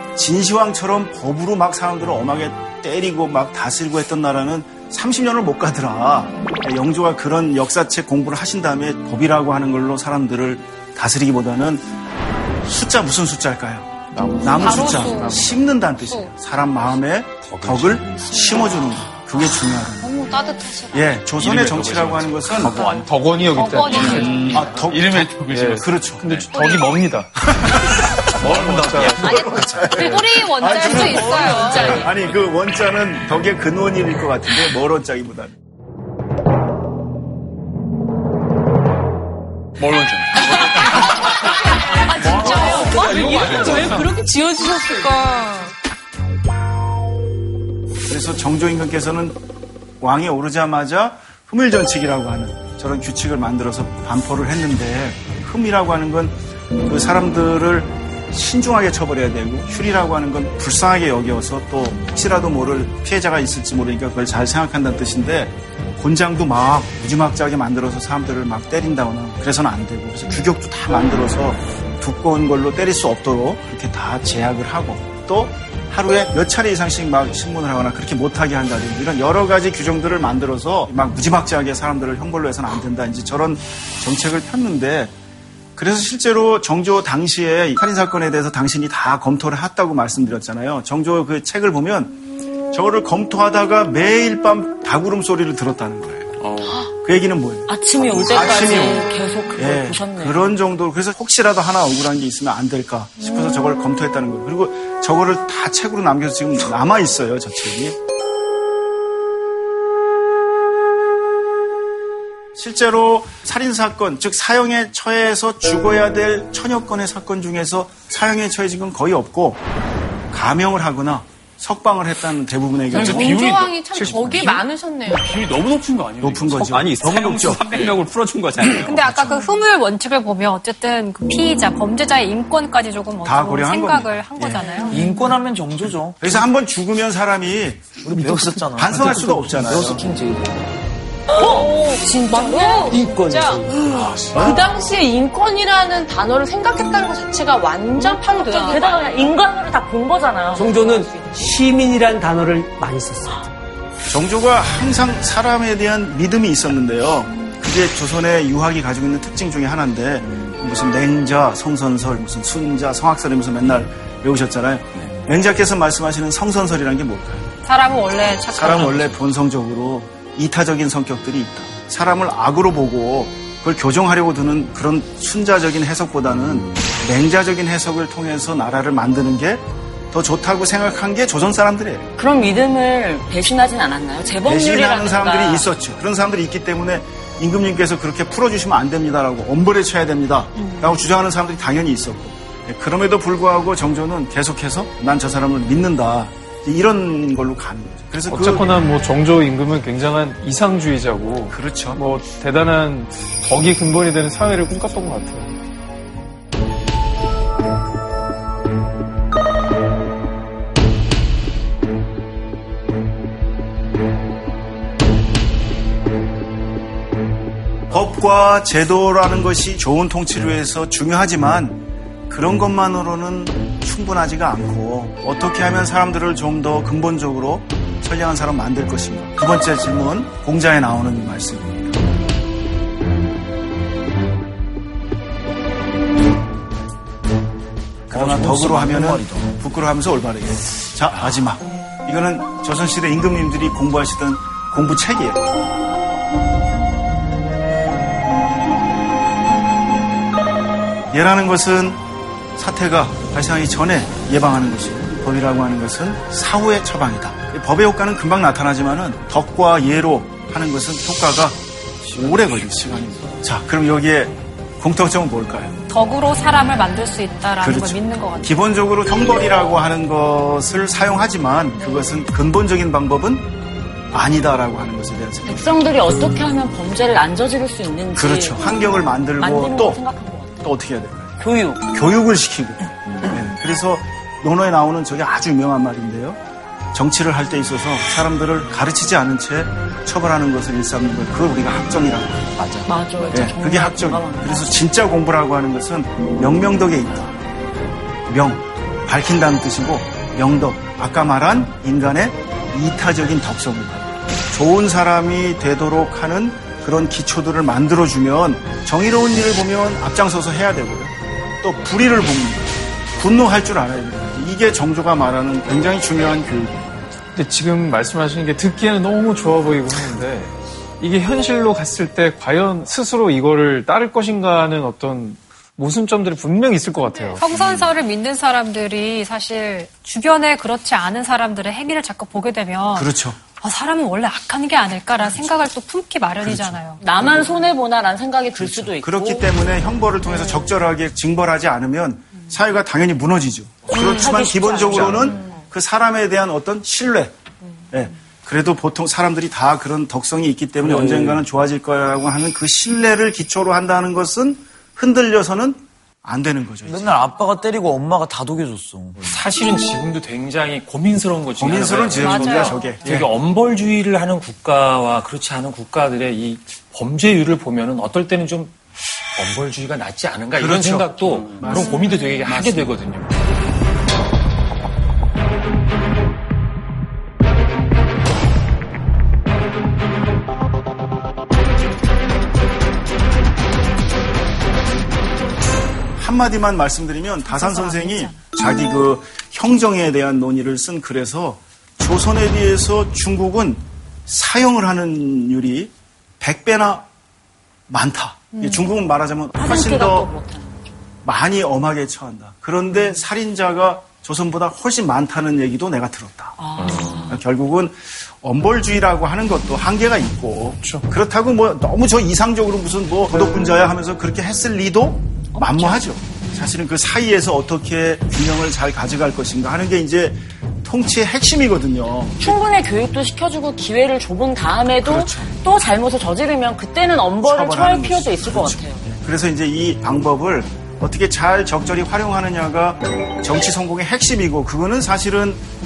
진시황처럼 법으로 막 사람들을 엄하게 때리고 막 다스리고 했던 나라는 30년을 못 가더라. 영조가 그런 역사책 공부를 하신 다음에 법이라고 하는 걸로 사람들을 다스리기보다는 숫자 무슨 숫자일까요? 나무, 숫자. 가로수. 심는다는 뜻이에요. 사람 마음에 덕을 심어주는 거. 그게 중요하다. 너무 따뜻하시다. 예, 조선의 정치라고 하는 것은 덕원이 여기 덕원이. 때문에. 아, 덕, 이름에 덕을 예. 그렇죠. 근데 덕이 멉니다. 뿌리 원자일 수 있어요. 원자리. 아니 그 원자는 덕의 근원일 것 같은데 멀 원자기보다는 멀론 좀. 왜 그렇게 지어주셨을까? 그래서 정조임금께서는 왕에 오르자마자 흠일전칙이라고 하는 저런 규칙을 만들어서 반포를 했는데 흠이라고 하는 건 그 사람들을 신중하게 처벌해야 되고 휴리라고 하는 건 불쌍하게 여겨서 또 혹시라도 모를 피해자가 있을지 모르니까 그걸 잘 생각한다는 뜻인데 곤장도 막 무지막지하게 만들어서 사람들을 막 때린다거나 그래서는 안 되고 그래서 규격도 다 만들어서 두꺼운 걸로 때릴 수 없도록 그렇게 다 제약을 하고 또 하루에 몇 차례 이상씩 막 신문을 하거나 그렇게 못하게 한다든지 이런 여러 가지 규정들을 만들어서 막 무지막지하게 사람들을 형벌로 해서는 안 된다. 이제 저런 정책을 폈는데 그래서 실제로 정조 당시에 살인 사건에 대해서 당신이 다 검토를 했다고 말씀드렸잖아요. 정조 그 책을 보면 저거를 검토하다가 매일 밤 닭울음 소리를 들었다는 거예요. 그 얘기는 뭐예요? 아침이 올 때까지 아침이 올- 계속 그걸 예, 보셨네요. 그런 정도로 그래서 혹시라도 하나 억울한 게 있으면 안 될까 싶어서 저걸 검토했다는 거예요. 그리고 저거를 다 책으로 남겨서 지금 남아 있어요. 저 책이. 실제로 살인 사건, 즉 사형에 처해서 죽어야 될 천여 건의 사건 중에서 사형에 처해 지금 거의 없고 감형을 하거나 석방을 했다는 대부분의 경우 정조왕이 참 덕이 많으셨네요. 비율이 너무 높은 거 아니에요? 높은 거죠. 아니, 사형수 300명을 풀어준 거잖아요. 근데 아까 그 흐물 원칙을 보면 어쨌든 그 피의자, 범죄자의 인권까지 조금 다 고려한 생각을 겁니다. 한 거잖아요. 인권하면 정조죠. 그래서 한 번 죽으면 사람이 우리 배웠었잖아. 반성할 수가 없잖아요. 킹제이. 어, 진짜로? 인권. 진짜 그 당시에 인권이라는 단어를 생각했다는 것 자체가 완전 파격적이야. 게다가 그냥 인간으로 다 본 거잖아요. 정조는 시민이란 단어를 많이 썼어요. 정조가 항상 사람에 대한 믿음이 있었는데요. 그게 조선의 유학이 가지고 있는 특징 중에 하나인데 무슨 맹자, 성선설, 무슨 순자, 성악설이면서 맨날 외우셨잖아요. 맹자께서 말씀하시는 성선설이라는 게 뭘까요? 사람은 원래 착한 사람은 원래 본성적으로 이타적인 성격들이 있다. 사람을 악으로 보고 그걸 교정하려고 드는 그런 순자적인 해석보다는 맹자적인 해석을 통해서 나라를 만드는 게 더 좋다고 생각한 게 조선 사람들이에요. 그런 믿음을 배신하진 않았나요? 재범률이라든가 사람들이 있었죠. 그런 사람들이 있기 때문에 임금님께서 그렇게 풀어주시면 안 됩니다라고 엄벌에 쳐야 됩니다 라고 주장하는 사람들이 당연히 있었고 예, 그럼에도 불구하고 정조는 계속해서 난 저 사람을 믿는다 이런 걸로 가는 거죠. 그래서 그 어쨌거나 뭐 정조 임금은 굉장한 이상주의자고 그렇죠. 뭐 대단한 덕이 근본이 되는 사회를 꿈꿨던 것 같아요. 법과 제도라는 것이 좋은 통치를 위해서 중요하지만 그런 것만으로는 충분하지가 않고 어떻게 하면 사람들을 좀 더 근본적으로 선량한 사람 만들 것인가. 두 번째 질문 공자에 나오는 말씀입니다. 그러나 덕으로 하면은 부끄러워하면서 올바르게. 자 마지막 이거는 조선시대 임금님들이 공부하시던 공부 책이에요. 예라는 것은 사태가 발생하기 전에 예방하는 것이고 법이라고 하는 것은 사후의 처방이다. 법의 효과는 금방 나타나지만은 덕과 예로 하는 것은 효과가 오래 걸릴 시간입니다. 자, 그럼 여기에 공통점은 뭘까요? 덕으로 사람을 만들 수 있다라는 걸 그렇죠. 믿는 것 같아요. 기본적으로 형벌이라고 하는 것을 사용하지만 그것은 근본적인 방법은 아니다라고 하는 것에 대한 생각. 백성들이 어떻게 하면 범죄를 안 저지를 수 있는지 그렇죠. 환경을 만들고 또, 걸. 또 어떻게 해야 될까요? 교육. 교육을 시키고. 네. 그래서 논어에 나오는 저게 아주 유명한 말인데요. 정치를 할 때 있어서 사람들을 가르치지 않은 채 처벌하는 것을 일삼는 것, 그걸 우리가 학정이라고 해요. 맞아. 맞아요. 네, 그게 학정이에요. 그래서 진짜 공부라고 하는 것은 명명덕에 있다. 명, 밝힌다는 뜻이고, 명덕, 아까 말한 인간의 이타적인 덕성을. 좋은 사람이 되도록 하는 그런 기초들을 만들어주면 정의로운 일을 보면 앞장서서 해야 되고요. 또 불의를 봅니다. 분노할 줄 알아야 돼요. 이게 정조가 말하는 굉장히 중요한 교육이에요. 근데 지금 말씀하시는 게 듣기에는 너무 좋아 보이고 하는데 이게 현실로 갔을 때 과연 스스로 이거를 따를 것인가 하는 어떤 모순점들이 분명히 있을 것 같아요. 성선설을 믿는 사람들이 사실 주변에 그렇지 않은 사람들의 행위를 자꾸 보게 되면 그렇죠. 아, 사람은 원래 악한 게 아닐까라는 생각을 또 품기 마련이잖아요. 나만 손해보나라는 생각이 들 수도 있고. 그렇기 때문에 형벌을 통해서 적절하게 징벌하지 않으면 사회가 당연히 무너지죠. 그렇지만 하기 쉽지 기본적으로는 그 사람에 대한 어떤 신뢰. 예. 그래도 보통 사람들이 다 그런 덕성이 있기 때문에 언젠가는 좋아질 거라고 하는 그 신뢰를 기초로 한다는 것은 흔들려서는 안 되는 거죠. 이제. 맨날 아빠가 때리고 엄마가 다독여줬어. 사실은 지금도 굉장히 고민스러운 것 중에 고민스러운 하나가 지역입니다, 저게. 되게 예. 엄벌주의를 하는 국가와 그렇지 않은 국가들의 이 범죄율을 보면은 어떨 때는 좀 엄벌주의가 낫지 않은가 이런 그렇죠. 생각도 그런 고민도 되게 하게 되거든요. 한마디만 말씀드리면 다산 선생이 자기 그 형정에 대한 논의를 쓴 글에서 조선에 비해서 중국은 사형을 하는 율이 100배나 많다. 중국은 말하자면 훨씬 더 많이 엄하게 처한다. 그런데 살인자가 조선보다 훨씬 많다는 얘기도 내가 들었다. 결국은 엄벌주의라고 하는 것도 한계가 있고 그렇다고 뭐 너무 저 이상적으로 무슨 뭐 도덕군자야 하면서 그렇게 했을 리도 만무하죠. 사실은 그 사이에서 어떻게 균형을 잘 가져갈 것인가 하는 게 이제 통치의 핵심이거든요. 충분히 교육도 시켜주고 기회를 줘본 다음에도 그렇죠. 또 잘못을 저지르면 그때는 엄벌을 처할. 필요도 있을 것 같아요. 그래서 이제 이 방법을 어떻게 잘 적절히 활용하느냐가 정치 성공의 핵심이고 그거는 사실은